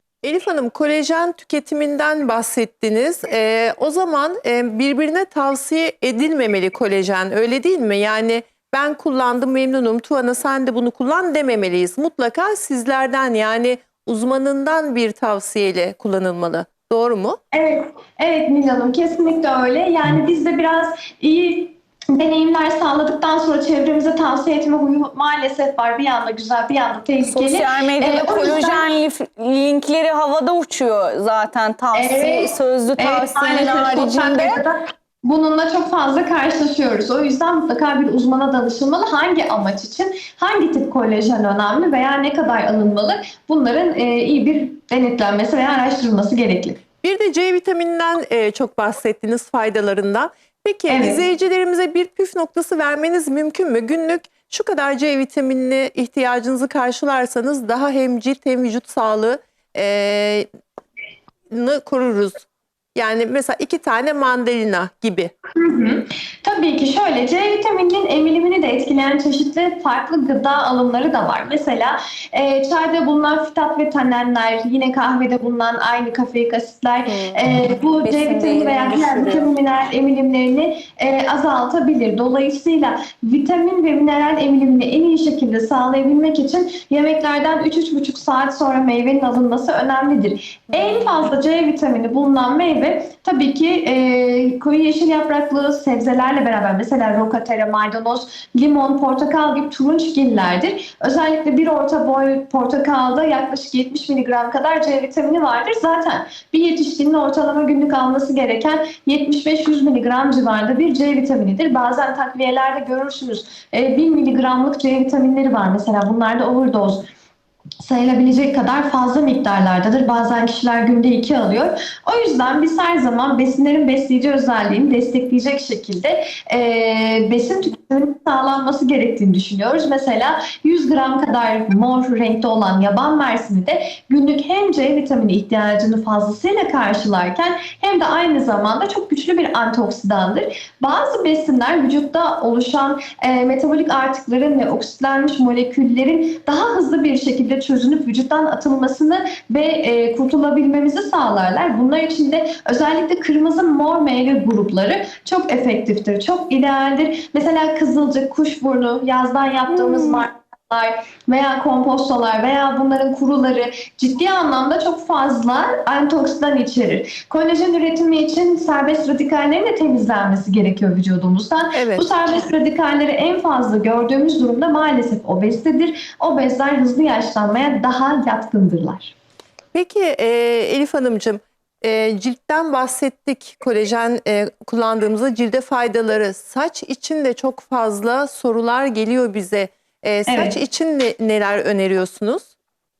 Elif Hanım kolajen tüketiminden bahsettiniz. Ee, o zaman e, birbirine tavsiye edilmemeli kolajen öyle değil mi? Yani ben kullandım memnunum Tuana sen de bunu kullan dememeliyiz. Mutlaka sizlerden yani uzmanından bir tavsiyeyle kullanılmalı. Doğru mu? Evet, evet Nil Hanım kesinlikle öyle. Yani biz de biraz iyi deneyimler sağladıktan sonra çevremize tavsiye etme huyu maalesef var. Bir yanda güzel, bir yanda tehlikeli. Sosyal medyada Ee, yüzden- kolajen lif- linkleri havada uçuyor zaten tavsiye, Evet. sözlü Evet, tavsiyenin maalesef sosyal haricinde. bununla çok fazla karşılaşıyoruz. O yüzden mutlaka bir uzmana danışılmalı. Hangi amaç için, hangi tip kolajen önemli veya ne kadar alınmalı? Bunların e, iyi bir denetlenmesi veya araştırılması gerekli. Bir de C vitamininden e, çok bahsettiniz faydalarından. Peki Evet. izleyicilerimize bir püf noktası vermeniz mümkün mü? Günlük şu kadar C vitaminini ihtiyacınızı karşılarsanız daha hem cilt hem vücut sağlığı e, koruruz. Yani mesela iki tane mandalina gibi. Hı hı. Tabii ki şöyle C vitamininin emilimini de etkileyen çeşitli farklı gıda alımları da var. Mesela e, çayda bulunan fitat ve tanenler, yine kahvede bulunan aynı kafeik asitler e, bu C vitamini veya diğer düşürüyor. vitamin mineral emilimlerini e, azaltabilir. Dolayısıyla vitamin ve mineral emilimini en iyi şekilde sağlayabilmek için yemeklerden 3-3,5 saat sonra meyvenin alınması önemlidir. En fazla C vitamini bulunan meyve tabii ki e, koyu yeşil yapraklı sebzelerle beraber mesela roka, maydanoz, limon, portakal gibi turunçgillerdir. Özellikle bir orta boy portakalda yaklaşık 70 mg kadar C vitamini vardır. Zaten bir yetişkinin ortalama günlük alması gereken 75-100 mg civarında bir C vitaminidir. Bazen takviyelerde görürsünüz e, 1000 mg'lık C vitaminleri var mesela bunlarda overdose sayılabilecek kadar fazla miktarlardadır. Bazen kişiler günde iki alıyor. O yüzden biz her zaman besinlerin besleyici özelliğini destekleyecek şekilde e, besin tüketiminin sağlanması gerektiğini düşünüyoruz. Mesela 100 gram kadar mor renkte olan yaban mersini de günlük hem C vitamini ihtiyacını fazlasıyla karşılarken hem de aynı zamanda çok güçlü bir antioksidandır. Bazı besinler vücutta oluşan e, metabolik artıkların ve oksitlenmiş moleküllerin daha hızlı bir şekilde çözünüp vücuttan atılmasını ve e, kurtulabilmemizi sağlarlar. Bunlar için de özellikle kırmızı mor meyve grupları çok efektiftir, çok idealdir. Mesela kızılcık, kuşburnu, yazdan yaptığımız Hmm. Veya kompostolar veya bunların kuruları ciddi anlamda çok fazla antioksidan içerir. Kolajen üretimi için serbest radikallerin de temizlenmesi gerekiyor vücudumuzdan. Evet. Bu serbest radikalleri en fazla gördüğümüz durumda maalesef obezitedir. Obezler hızlı yaşlanmaya daha yatkındırlar. Peki e, Elif Hanımcığım e, ciltten bahsettik. Kolajen e, kullandığımızda cilde faydaları. Saç için de çok fazla sorular geliyor bize. E, saç Evet. için ne- neler öneriyorsunuz?